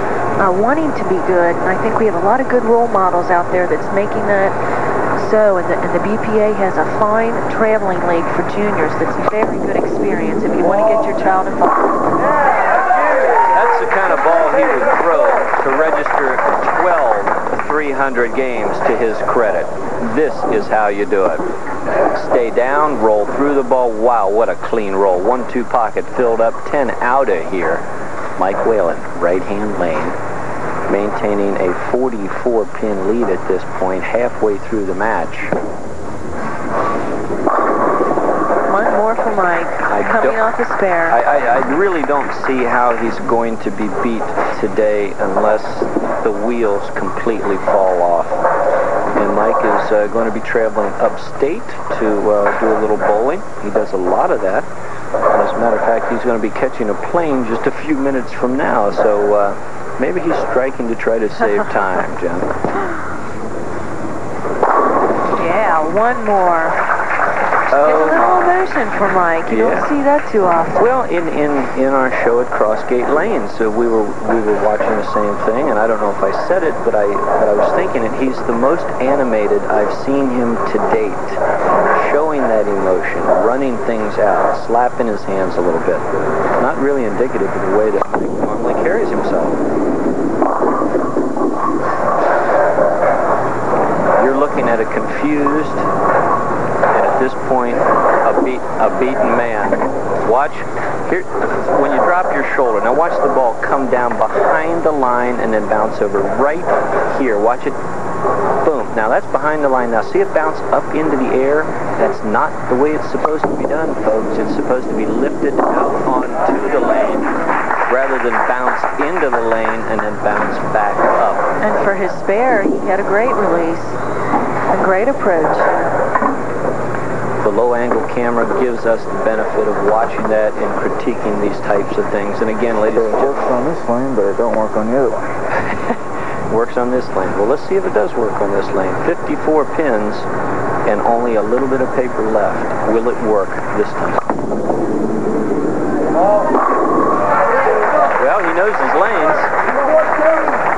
uh, wanting to be good, and I think we have a lot of good role models out there that's making that so, and the, and the BPA has a fine traveling league for juniors that's a very good experience if you want to get your child involved. That's the kind of ball he would throw to register 12 300 games to his credit. This is how you do it. Stay down, roll through the ball. Wow, what a clean roll. One-two pocket filled up, 10 out of here. Mike Whalin, right-hand lane, maintaining a 44-pin lead at this point, halfway through the match. One more for Mike, I coming off a spare. I, I, I really don't see how he's going to be beat today unless the wheels completely fall off. And Mike is uh, going to be traveling upstate to uh, do a little bowling. He does a lot of that. As a matter of fact, he's going to be catching a plane just a few minutes from now. So uh, maybe he's striking to try to save time, Jen. yeah, one more. Oh, for Mike. You Yeah. don't see that too often. Well, in, in, in our show at Crossgate Lane, so we were we were watching the same thing, and I don't know if I said it, but I but I was thinking it. He's the most animated I've seen him to date, showing that emotion, running things out, slapping his hands a little bit. Not really indicative of the way that Mike normally carries himself. You're looking at a confused and at this point, beat, a beaten man. Watch here when you drop your shoulder. Now watch the ball come down behind the line and then bounce over right here. Watch it. Boom. Now that's behind the line. Now see it bounce up into the air. That's not the way it's supposed to be done, folks. It's supposed to be lifted out onto the lane rather than bounce into the lane and then bounce back up. And for his spare, he had a great release, a great approach. The low angle camera gives us the benefit of watching that and critiquing these types of things. And again, ladies and it works on this lane, but it don't work on the other one. works on this lane. Well, let's see if it does work on this lane. 54 pins and only a little bit of paper left. Will it work this time? Well, he knows his lanes.